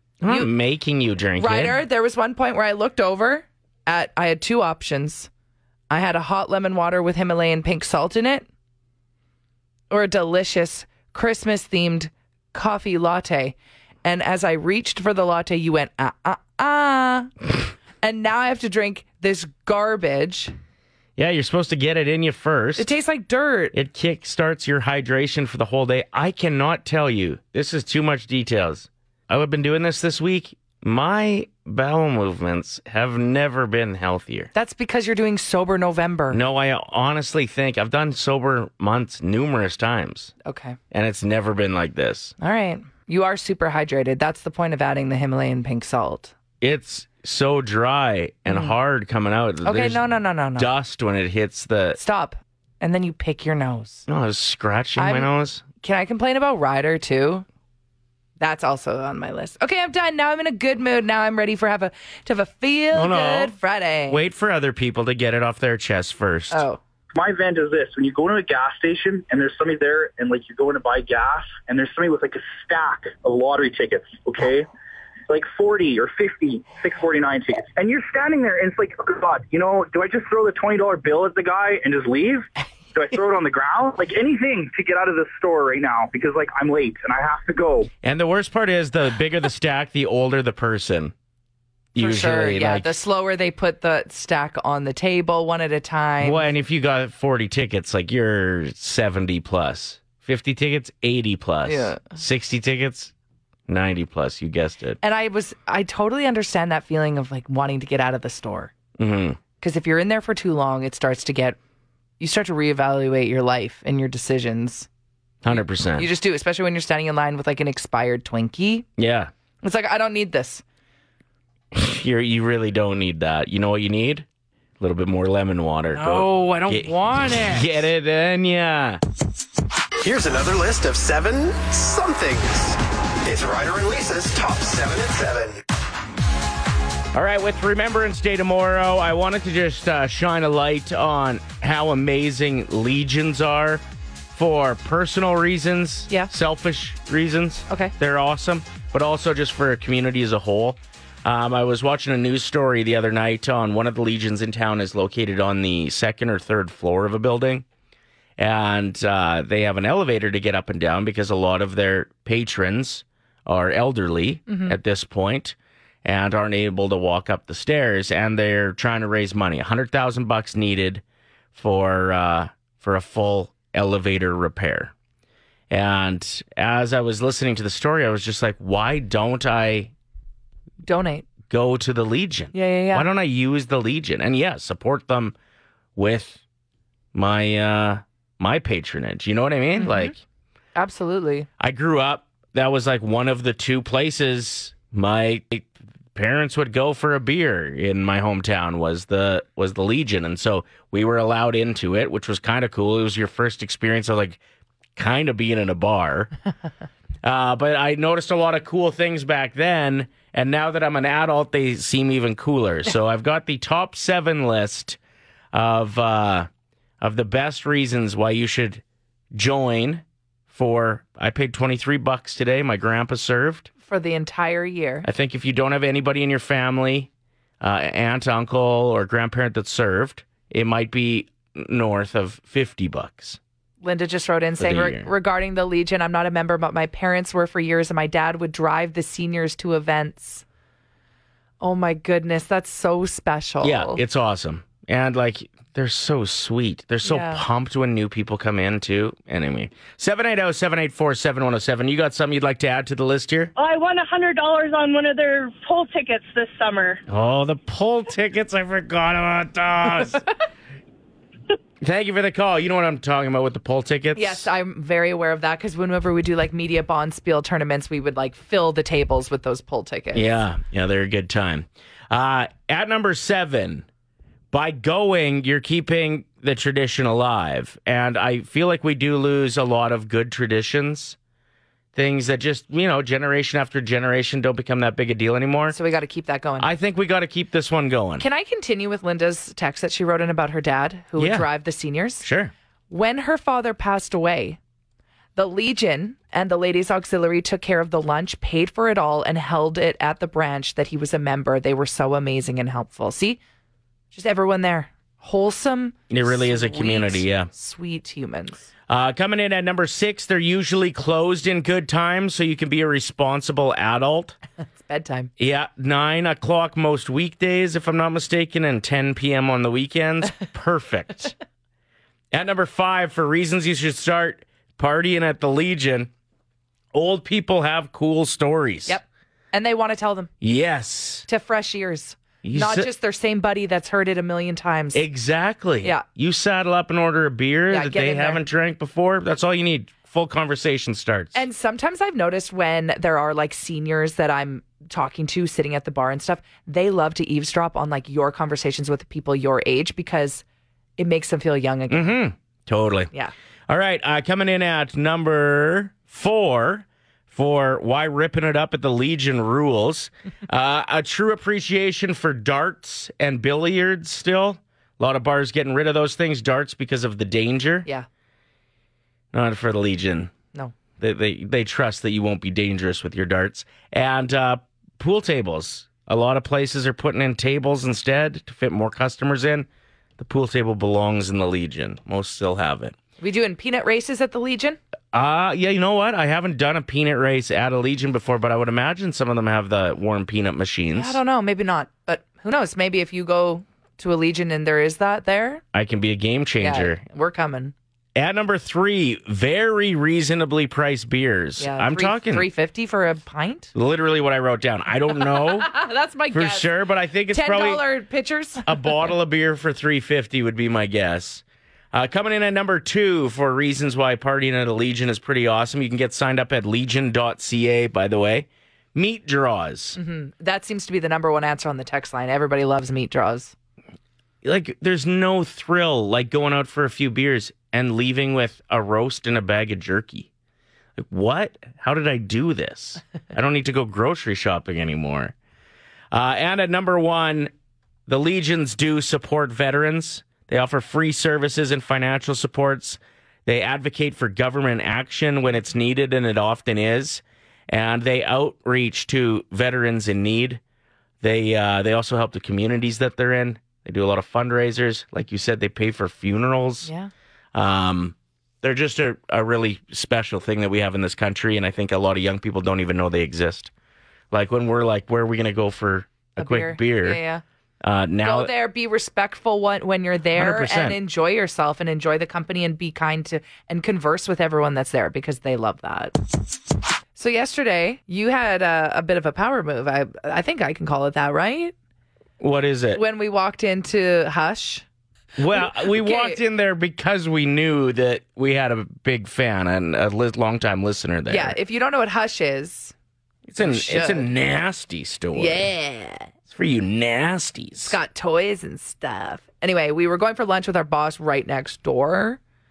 I'm not making you drink Ryder, it. there was one point where I looked over at I had two options. I had a hot lemon water with Himalayan pink salt in it, or a delicious Christmas themed coffee latte. And as I reached for the latte, you went ah ah ah, and now I have to drink this garbage. Yeah, you're supposed to get it in you first. It tastes like dirt. it kick starts your hydration for the whole day. I cannot tell you. This is too much details. I've been doing this this week. My bowel movements have never been healthier. That's because you're doing sober November. No, I honestly think I've done sober months numerous times, Okay. and it's never been like this. All right. You are super hydrated. That's the point of adding the Himalayan pink salt. It's so dry and hard coming out. Mm. Okay, There's no, no, no, no, no. Dust when it hits the. Stop. And then you pick your nose. No, I was scratching my I'm- nose. Can I complain about Ryder too? That's also on my list. Okay, I'm done. Now I'm in a good mood. Now I'm ready for have a to have a feel Oh, no. good Friday. Wait for other people to get it off their chest first. Oh. my vent is this: when you go to a gas station and there's somebody there, and like you're going to buy gas, and there's somebody with like a stack of lottery tickets, okay, like 40 or 50, 649 tickets, and you're standing there, and it's like, oh God, you know, do I just throw the twenty dollar bill at the guy and just leave? Do I throw it on the ground? Like anything to get out of this store right now because like I'm late and I have to go. And the worst part is the bigger the stack, the older the person. For Usually, sure. Yeah. like, the slower they put the stack on the table one at a time. well, and if you got 40 tickets, like you're 70 plus. 50 tickets, 80 plus. Yeah. 60 tickets, 90 plus. You guessed it. And I was I totally understand that feeling of like wanting to get out of the store. hmm Because if you're in there for too long, it starts to get you start to reevaluate your life and your decisions. 100%. You just do, especially when you're standing in line with like an expired Twinkie. yeah. It's like I don't need this. You're, you really don't need that. You know what you need? A little bit more lemon water. No, Oh, I don't Get- want it. Get it in ya. Here's another list of seven somethings. It's Ryder and Lisa's top seven and seven. All right, with Remembrance Day tomorrow, I wanted to just uh, shine a light on how amazing legions are for personal reasons, Yeah. selfish reasons. Okay. They're awesome, but also just for a community as a whole. Um, I was watching a news story the other night on one of the legions in town is located on the second or third floor of a building. And uh, they have an elevator to get up and down because a lot of their patrons are elderly at this point and aren't able to walk up the stairs. And they're trying to raise money. 100000 bucks needed for uh, for a full elevator repair. And as I was listening to the story, I was just like, why don't I Donate. go to the Legion? Yeah, yeah, yeah. Why don't I use the Legion? And yeah, support them with my uh my patronage. You know what I Mm-hmm. mean? Like Absolutely. I grew up, that was like one of the two places my parents would go for a beer in my hometown was the was the Legion. And so we were allowed into it, which was kind of cool. It was your first experience of like kind of being in a bar. uh, but I noticed a lot of cool things back then. And now that I'm an adult, they seem even cooler. So I've got the top seven list of uh, of the best reasons why you should join for I paid 23 bucks today. My grandpa served. For the entire year. I think if you don't have anybody in your family, uh, aunt, uncle, or grandparent that served, it might be north of 50 bucks. Linda just wrote in saying the "Re- year. regarding the Legion, I'm not a member, but my parents were for years, and my dad would drive the seniors to events. Oh my goodness, that's so special. Yeah, it's awesome. And like they're so sweet. They're so Yeah. pumped when new people come in too. Anyway, oh, 780-784-7107. You got something you'd like to add to the list here? I won a hundred dollars on one of their pool tickets this summer. Oh, the poll tickets. I forgot about those. Thank you for the call. You know what I'm talking about with the poll tickets? Yes, I'm very aware of that because whenever we do like media bond spiel tournaments, we would like fill the tables with those poll tickets. Yeah, yeah, they're a good time. Uh, at number seven, by going, you're keeping the tradition alive, and I feel like we do lose a lot of good traditions, things that just you know generation after generation don't become that big a deal anymore. So we got to keep that going. I think we got to keep this one going. Can I continue with Linda's text that she wrote in about her dad who would Yeah. drive the seniors? Sure. When her father passed away, the Legion and the Ladies Auxiliary took care of the lunch, paid for it all, and held it at the branch that he was a member. They were so amazing and helpful. See, just everyone there. Wholesome. It really is a sweet, community, yeah. Sweet humans. Uh, coming in at number six, they're usually closed in good time, so you can be a responsible adult. It's bedtime. Yeah, nine o'clock most weekdays, if I'm not mistaken, and 10 p.m. on the weekends. Perfect. at number five, for reasons you should start partying at the Legion, old people have cool stories. Yep. And they want to tell them Yes. to fresh ears, You not sa- just their same buddy that's heard it a million times. Exactly. Yeah. You saddle up and order a beer Yeah, that get they in there. haven't drank before. That's all you need. Full conversation starts. And sometimes I've noticed when there are like seniors that I'm talking to sitting at the bar and stuff, they love to eavesdrop on like your conversations with people your age because it makes them feel young again. totally. Yeah. All right, uh, coming in at number four for why ripping it up at the Legion rules. Uh, a true appreciation for darts and billiards. Still, a lot of bars getting rid of those things. Darts because of the danger. Yeah. Not for the Legion. No. They they they trust that you won't be dangerous with your darts and uh, pool tables. A lot of places are putting in tables instead to fit more customers in. The pool table belongs in the Legion. Most still have it. We doing peanut races at the Legion? Uh, yeah, you know what? I haven't done a peanut race at a Legion before, but I would imagine some of them have the warm peanut machines. I don't know. Maybe not. But who knows? Maybe if you go to a Legion and there is that there, I can be a game changer. yeah, we're coming. At number three, very reasonably priced beers. Yeah. I'm three- talking 350 for a pint? literally what I wrote down. I don't know Ah, that's my for guess. sure, but I think it's $10 probably pitchers? a bottle of beer for 350 would be my guess. Uh, coming in at number two for reasons why partying at a Legion is pretty awesome. You can get signed up at legion.ca, by the way. Meat draws. That seems to be the number one answer on the text line. Everybody loves meat draws. like there's no thrill like going out for a few beers and leaving with a roast and a bag of jerky. Like what? How did I do this? I don't need to go grocery shopping anymore. Uh, and at number one, the legions do support veterans. They offer free services and financial supports. They advocate for government action when it's needed, and it often is. And they outreach to veterans in need. They uh, they also help the communities that they're in. They do a lot of fundraisers. Like you said, they pay for funerals. Yeah. Um, they're just a, a really special thing that we have in this country, and I think a lot of young people don't even know they exist. Like when we're like, where are we going to go for a, quick beer? Yeah, yeah. Uh, now, Go there, be respectful when, when you're there, 100%. and enjoy yourself and enjoy the company and be kind to and converse with everyone that's there because they love that. So yesterday you had a, a bit of a power move. I I think I can call it that, right? what is it? When we walked into Hush, Well, we Okay. walked in there because we knew that we had a big fan and a li- longtime listener there. yeah. If you don't know what Hush is, it's an it's a should. nasty store. yeah, it's for you nasties. it's got toys and stuff. Anyway, we were going for lunch with our boss right next door,